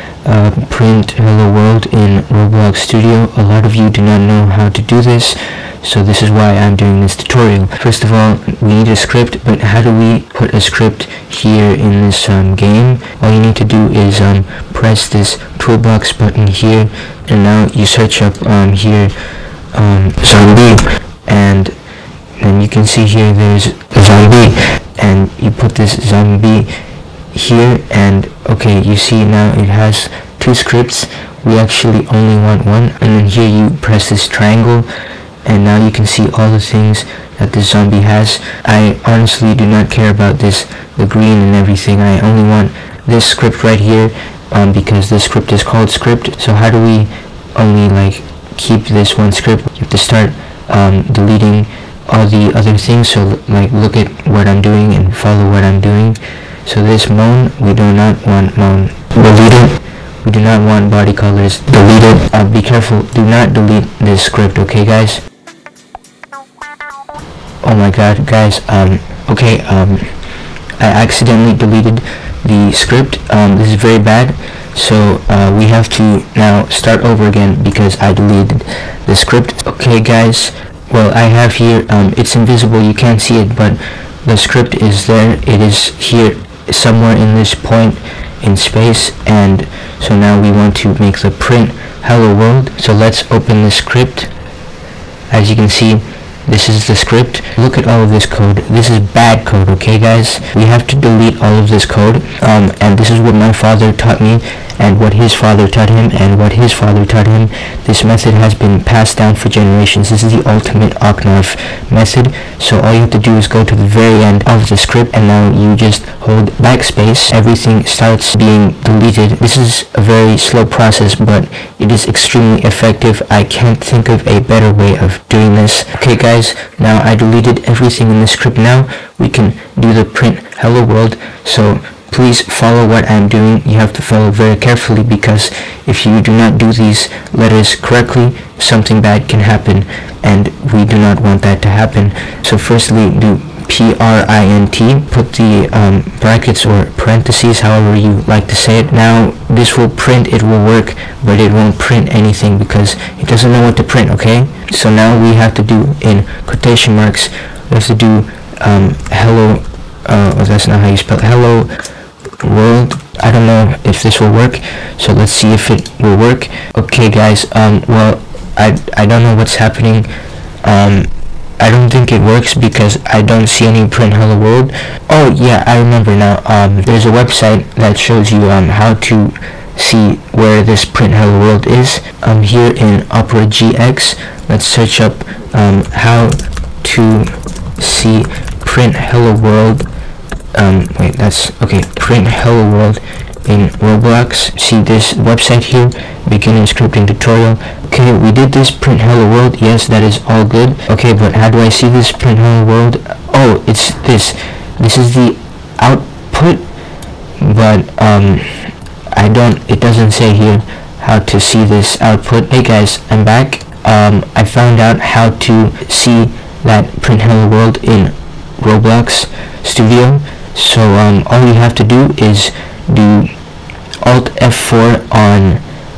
uh, print Hello World in Roblox Studio. A lot of you do not know how to do this, so this is why I'm doing this tutorial. First of all, we need a script, but how do we put a script here in this um, game? All you need to do is um, press this toolbox button here, and now you search up um, here um, zombie, and then you can see here there's zombie, and you put this zombie here and okay you see now it has two scripts. We actually only want one and then here you press this triangle and now you can see all the things that the zombie has. I honestly do not care about this the green and everything. I only want this script right here um, because this script is called script. So how do we only like keep this one script? You have to start um, deleting all the other things so like look at what I'm doing and follow what I'm doing so this moan, we do not want moan. Delete it. We do not want body colors. Delete it. Uh, be careful. Do not delete this script, okay guys? Oh my god, guys. Um, okay, um, I accidentally deleted the script. Um, this is very bad. So uh, we have to now start over again because I deleted the script. Okay guys, well I have here, um, it's invisible, you can't see it, but the script is there. It is here somewhere in this point in space and so now we want to make the print. Hello world. So let's open the script. As you can see this is the script. Look at all of this code. This is bad code okay guys? We have to delete all of this code. Um, and this is what my father taught me and what his father taught him and what his father taught him. This method has been passed down for generations. This is the ultimate Ocnarf method. So all you have to do is go to the very end of the script and now you just hold backspace. Everything starts being deleted. This is a very slow process but it is extremely effective. I can't think of a better way of doing this. Okay guys, now I deleted everything in the script now. We can do the print hello world. So please follow what I'm doing. You have to follow very carefully because if you do not do these letters correctly, something bad can happen and we do not want that to happen. So firstly, do P-R-I-N-T, put the um, brackets or parentheses, however you like to say it. Now, this will print, it will work, but it won't print anything because it doesn't know what to print, okay? So now we have to do in quotation marks, we have to do um, hello, uh, that's not how you spell hello world. I don't know if this will work so let's see if it will work. Okay guys um well I I don't know what's happening. Um I don't think it works because I don't see any print hello world. Oh yeah I remember now. Um there's a website that shows you um how to see where this print hello world is um here in opera gx let's search up um how to see print hello world um, wait, that's, okay, print hello world in Roblox. See this website here, beginning scripting tutorial. Okay, we did this print hello world. Yes, that is all good. Okay, but how do I see this print hello world? Oh, it's this. This is the output, but um, I don't, it doesn't say here how to see this output. Hey guys, I'm back. Um, I found out how to see that print hello world in Roblox Studio. So um, all you have to do is do alt F4 on